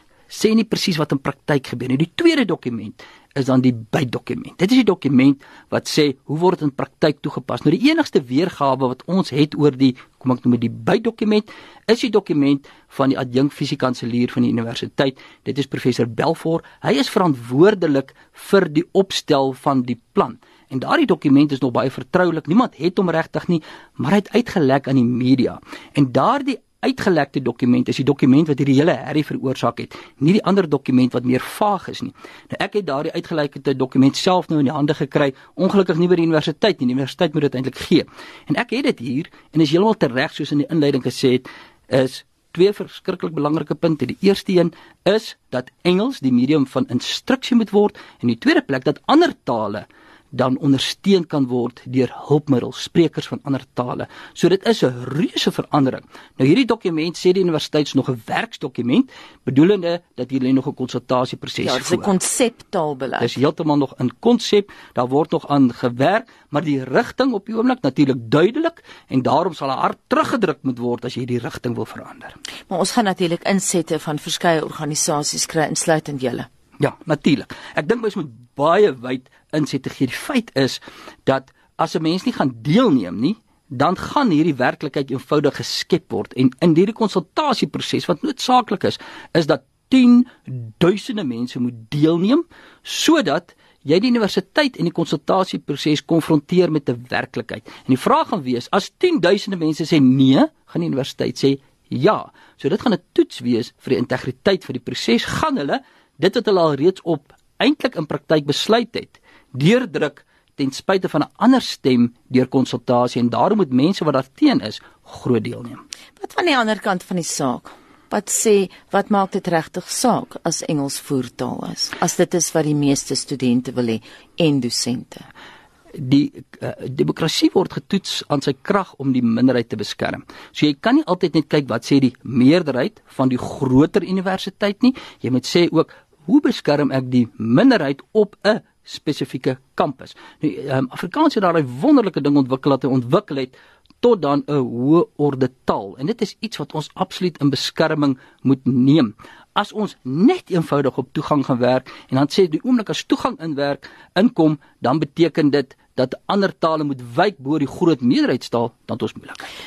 sê nie presies wat in praktyk gebeur nie die tweede dokument is dan die bydokument. Dit is die dokument wat sê hoe word dit in praktyk toegepas. Nou die enigste weergawe wat ons het oor die kom ek noem dit die bydokument is die dokument van die adjunk fisiekanselier van die universiteit. Dit is professor Belfor. Hy is verantwoordelik vir die opstel van die plan. En daardie dokument is nog baie vertroulik. Niemand het hom regtig nie, maar hy het uitgelek aan die media. En daardie uitgelekte dokument is die dokument wat hierdie hele herrie veroorsaak het, nie die ander dokument wat meer vaag is nie. Nou ek het daardie uitgelekte dokument self nou in die hande gekry, ongelukkig nie by die universiteit nie. Die universiteit moet dit eintlik gee. En ek het dit hier en is heeltemal tereg soos in die inleiding gesê het, is twee verskriklik belangrike punte. Die eerste een is dat Engels die medium van instruksie moet word en die tweede plek dat ander tale dan ondersteun kan word deur hulpmiddels sprekers van ander tale. So dit is 'n reuse verandering. Nou hierdie dokument sê die universiteit nog 'n werksdokument bedoelende dat hier lê nog 'n konsultasieproses voor. Ja, dit is 'n konseptaalbeleid. Dis heeltemal nog in konsep, daar word nog aan gewerk, maar die rigting op die oomblik natuurlik duidelik en daarom sal 'n hart teruggedruk moet word as jy die rigting wil verander. Maar ons gaan natuurlik insette van verskeie organisasies kry insluitend julle. Ja, natuurlik. Ek dink mens moet baie wyd inset te gee. Die feit is dat as 'n mens nie gaan deelneem nie, dan gaan hierdie werklikheid eenvoudig geskep word en in hierdie konsultasieproses wat noodsaaklik is, is dat 10 duisende mense moet deelneem sodat jy die universiteit en die konsultasieproses konfronteer met 'n werklikheid. En die vraag gaan wees, as 10 duisende mense sê nee, gaan die universiteit sê ja. So dit gaan 'n toets wees vir die integriteit van die proses. Gaan hulle dit wat hulle al reeds op eintlik in praktyk besluit het, deurdruk ten spyte van 'n ander stem deur konsultasie en daarom moet mense wat daarteen is groot deelneem. Wat van die ander kant van die saak? Wat sê wat maak dit regtig saak as Engels voertaal is? As dit is wat die meeste studente wil hê en dosente. Die uh, demokrasie word getoets aan sy krag om die minderheid te beskerm. So jy kan nie altyd net kyk wat sê die meerderheid van die groter universiteit nie. Jy moet sê ook hoe beskerm ek die minderheid op 'n spesifieke kampus. Nou um, Afrikaans het daar 'n wonderlike ding ontwikkel wat hy ontwikkel het tot dan 'n hoë orde taal en dit is iets wat ons absoluut in beskerming moet neem. As ons net eenvoudig op toegang gaan werk en dan sê die oomblik as toegang inwerk inkom, dan beteken dit dat ander tale moet wyk bo die groot meerderheidstaal dan ons moeilik.